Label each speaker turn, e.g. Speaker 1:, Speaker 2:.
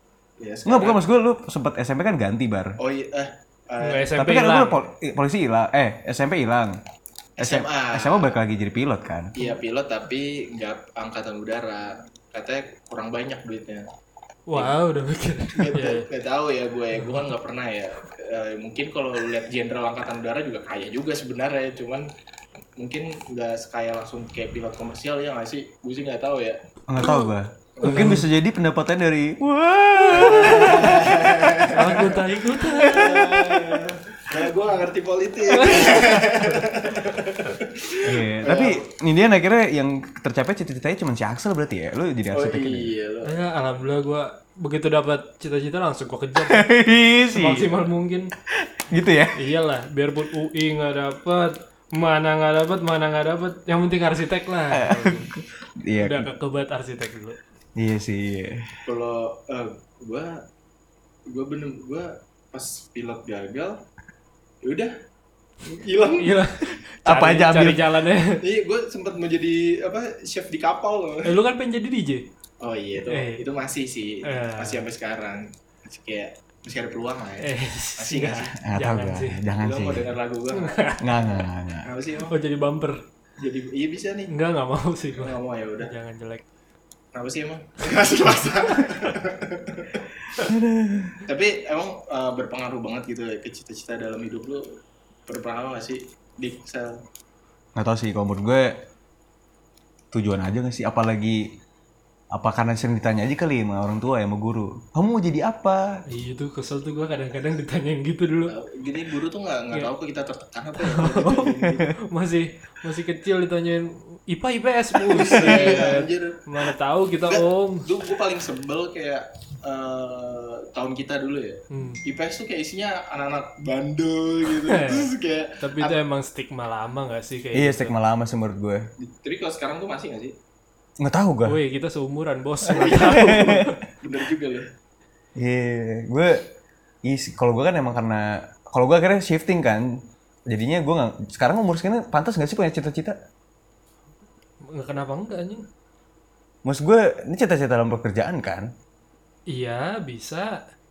Speaker 1: ya
Speaker 2: Enggak,
Speaker 1: sekarang
Speaker 2: bukan maksud gue lu sempet SMP kan ganti bar.
Speaker 1: oh iya eh, eh,
Speaker 3: nggak
Speaker 2: Tapi
Speaker 3: SMP
Speaker 2: kan lu
Speaker 3: hilang.
Speaker 2: pol- i- polisi hilang, eh SMP hilang. SM-
Speaker 1: SMA.
Speaker 2: SMA balik lagi jadi pilot kan.
Speaker 1: Iya pilot tapi nggak angkatan udara katanya kurang banyak duitnya
Speaker 3: Wow, udah mikir.
Speaker 1: nggak
Speaker 3: Iya, iya.
Speaker 1: nggak tahu ya gue gue kan nggak pernah ya Eh, mungkin kalau lu lihat jenderal angkatan udara juga kaya juga sebenarnya cuman mungkin nggak sekaya langsung kayak pilot komersial ya nggak sih gue sih nggak tahu ya
Speaker 2: Enggak tahu gua. Mungkin bisa jadi pendapatannya dari wah.
Speaker 3: Aku tak ikutan.
Speaker 1: karena gue Eh, ya nggak ngerti politik
Speaker 2: Iya, tapi Indian akhirnya yang tercapai cita-citanya cuma si Axel berarti ya. Lu jadi
Speaker 1: oh
Speaker 2: arsitek.
Speaker 1: iya lo
Speaker 3: Ya, alhamdulillah gue begitu dapat cita-cita langsung gue kejar
Speaker 2: Iya. Sih.
Speaker 3: maksimal mungkin.
Speaker 2: gitu ya.
Speaker 3: Iyalah, biarpun UI nggak dapat, mana nggak dapat, mana nggak dapat, yang penting arsitek
Speaker 2: Eh.
Speaker 3: lah.
Speaker 2: Iya.
Speaker 3: Udah kekebat arsitek dulu.
Speaker 2: Iya sih. iya.
Speaker 1: kalau eh, gue gue bener gue pas pilot gagal ya udah hilang
Speaker 3: Iya.
Speaker 2: Apa aja ambil.
Speaker 3: Cari jalannya.
Speaker 1: Iya, gue sempat mau jadi apa chef di kapal loh.
Speaker 3: Eh, lu kan pengen jadi DJ.
Speaker 1: Oh iya itu,
Speaker 3: Eh.
Speaker 1: itu masih sih,
Speaker 3: Eh.
Speaker 1: masih sampai sekarang. Masih kayak masih ada peluang lah ya.
Speaker 3: Eh,
Speaker 1: Masih nggak sih?
Speaker 2: Enggak tahu
Speaker 3: Jangan
Speaker 2: gua.
Speaker 3: Iya kan sih.
Speaker 2: Jangan
Speaker 1: Lo
Speaker 2: sih.
Speaker 1: mau denger lagu gue?
Speaker 2: Enggak, enggak, enggak, enggak.
Speaker 1: Apa sih emang?
Speaker 3: Oh jadi bumper.
Speaker 1: Jadi iya bisa nih.
Speaker 3: Enggak, nggak mau sih gua.
Speaker 1: Nggak mau ya udah.
Speaker 3: Jangan jelek.
Speaker 1: Kenapa sih emang? Ngasih masa. Tapi emang eh, berpengaruh banget gitu ya ke cita-cita dalam hidup lu. Berpengaruh gak sih di sel?
Speaker 2: nggak tahu sih kalau menurut gue tujuan aja nggak sih apalagi apa karena sering ditanya aja kali sama orang tua ya sama guru kamu mau jadi apa
Speaker 3: Iya tuh kesel tuh gue kadang-kadang ditanyain gitu dulu.
Speaker 1: Jadi Eh, guru tuh nggak nggak tahu kok kita tertekan apa ya.
Speaker 3: Masih masih kecil ditanyain IPA IPS buset.
Speaker 1: Anjir.
Speaker 3: Mana tahu kita om.
Speaker 1: Gue gue paling sebel kayak eh, tahun kita dulu ya.
Speaker 3: Hmm.
Speaker 1: IPS tuh kayak isinya anak-anak bandel gitu. Terus kayak
Speaker 3: Tapi itu emang stigma lama gak sih kayak?
Speaker 2: iya stigma lama sih menurut gue
Speaker 1: tapi kalau sekarang tuh masih gak sih?
Speaker 2: nggak tahu gue
Speaker 3: Woi gitu? kita seumuran bos. Nggak tahu.
Speaker 1: Bener juga loh.
Speaker 2: Iya, gue is kalau gue kan emang karena kalau gue akhirnya shifting kan, jadinya gue nggak sekarang umur segini pantas nggak sih punya cita-cita?
Speaker 3: Nggak kenapa enggak anjing?
Speaker 2: Maksud gue ini cita-cita dalam pekerjaan kan?
Speaker 3: Iya bisa.